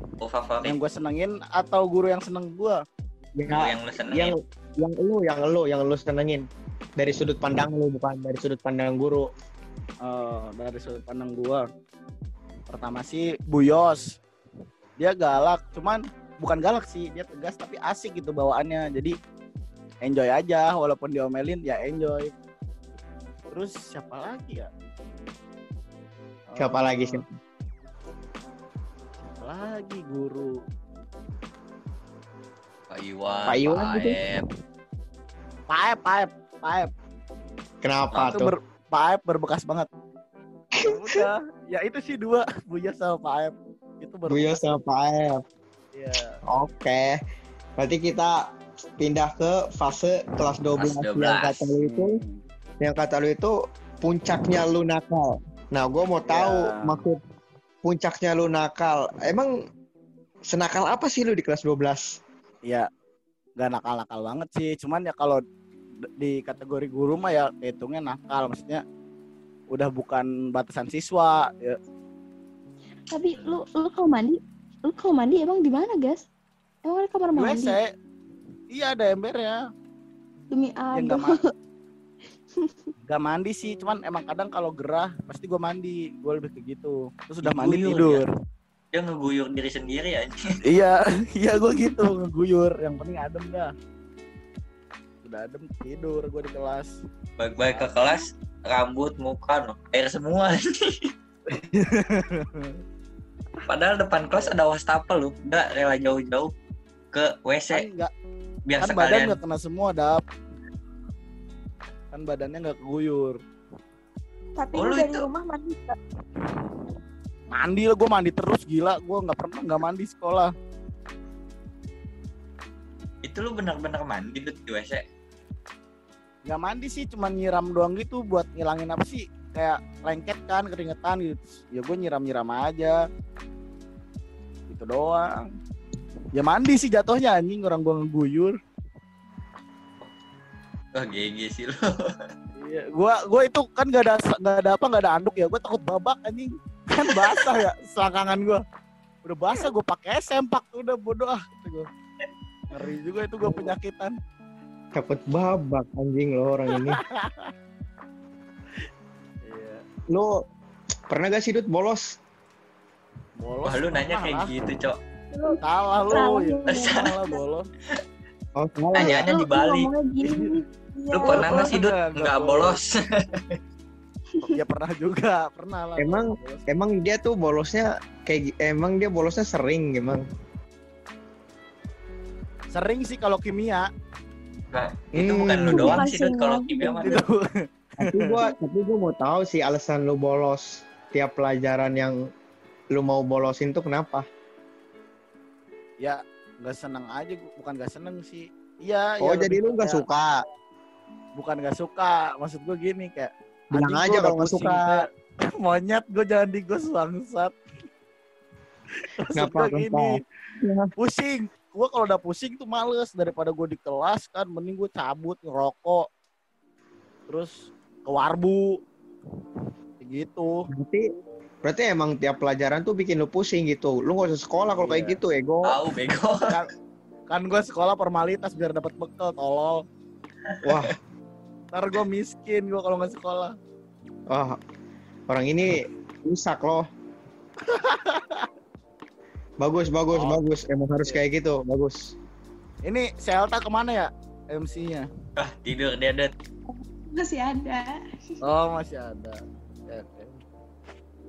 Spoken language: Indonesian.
Oh, favorit. Yang gue senengin atau guru yang seneng gue? Ya, yang lu senengin. yang yang lu, yang lu, yang lu senengin. Dari sudut pandang lu, bukan dari sudut pandang guru. Eh, dari sudut pandang gue. Pertama sih Bu Yos. Dia galak, cuman bukan galak sih, dia tegas tapi asik gitu bawaannya. Jadi enjoy aja, walaupun diomelin ya enjoy. Terus siapa lagi ya? Siapa lagi sih? Siapa lagi guru? Pak Iwan, Pak Iwan Pak gitu. Aep. Paep, Paep, Paep. Kenapa itu tuh? ber, Paep berbekas banget. Ya Udah, ya itu sih dua, Buya sama Paep. Itu Bu berbekas. Yos sama Pak Aep. Iya. Oke. Berarti kita pindah ke fase kelas 12, Kelas 12. yang kata lu itu yang kata lu itu puncaknya lu nakal. Nah, gue mau tahu Ya. maksud puncaknya lu nakal. Emang senakal apa sih lu di kelas 12? ya nggak nakal-nakal banget sih cuman ya kalau di kategori guru mah ya hitungnya nakal maksudnya udah bukan batasan siswa ya Tapi lu lu kalau mandi, lu kalau mandi emang di mana, guys? Emang ada kamar di mandi? WC iya ada embernya Demi ya Allah. ma- nggak mandi sih cuman emang kadang kalau gerah pasti gue mandi. Gue lebih ke gitu. Terus udah mandi tidur. Dia ngeguyur diri sendiri ya. iya iya gue gitu ngeguyur. Yang penting adem dah. Udah adem tidur gue di kelas. Baik-baik ke kelas, rambut, muka, no. air semua. Padahal depan kelas ada wastafel lu. Nggak rela jauh-jauh ke kan WC nggak. Biar kan badan nggak kena semua dap kan badannya nggak keguyur. Tapi Oh, lu dari itu- rumah mandi nggak? mandi lah gue mandi terus gila. Gue nggak pernah nggak mandi sekolah. Itu lu benar-benar mandi Dut, di WC. nggak mandi sih cuma nyiram doang gitu buat ngilangin apa sih? Kayak lengket kan keringetan gitu. Ya gue nyiram nyiram aja. Gitu doang. Ya mandi sih jatuhnya anjing. Orang gue ngeguyur Wah, GG sih lu. Iya, gua gua itu kan gak ada gak ada apa gak ada anduk ya, gua takut babak anjing. Kan basah ya selangkangan gua. Udah basah gua pakai sempak udah bodoh ah kata gua. Ngeri juga itu gua penyakitan. Cepet babak anjing lo orang ini. Iya. Lu pernah gak sih Dut bolos? Bolos. Wah, lu nanya kayak gitu, Cok. Salah lu. Salah Ya, salah bolos. Oh, ya. Lu- lu dibalik. ngomongnya gini. Iya. Lu pernah nggak sih, Dut? Enggak, Nggak bolos. Ya pernah juga, pernah lah. Emang- bolos. Emang dia tuh bolosnya kayak emang dia bolosnya sering emang. sering sih kalau kimia. Nah, itu Hmm. bukan lu doang sih, Dut. Kalau kimia mah. Itu tapi gua tapi gua mau tahu sih alasan lu bolos tiap pelajaran yang lu mau bolosin tuh kenapa? ya nggak seneng aja bukan nggak seneng sih. Iya, Oh ya jadi lu nggak suka? bukan gak suka maksud gue gini kayak Bilang aja kalau nggak suka. kayak, monyet gue jangan digos bangsat Kenapa, gue gini pusing gue kalau udah pusing tuh males daripada gue di kelas kan mending gue cabut ngerokok terus ke warbu gitu Berarti berarti emang tiap pelajaran tuh bikin lu pusing gitu. Lu nggak usah sekolah kalau kayak Iya. gitu ego. Tahu bego. kan gue sekolah formalitas biar dapat bekal tolol Wah, ntar gue miskin gue kalau nggak sekolah wah orang ini rusak loh. bagus, bagus, Oh. bagus. Emang harus kayak gitu, bagus. ini Selta ke mana ya MC-nya Wah, tidur dia. Masih ada. Oh masih ada.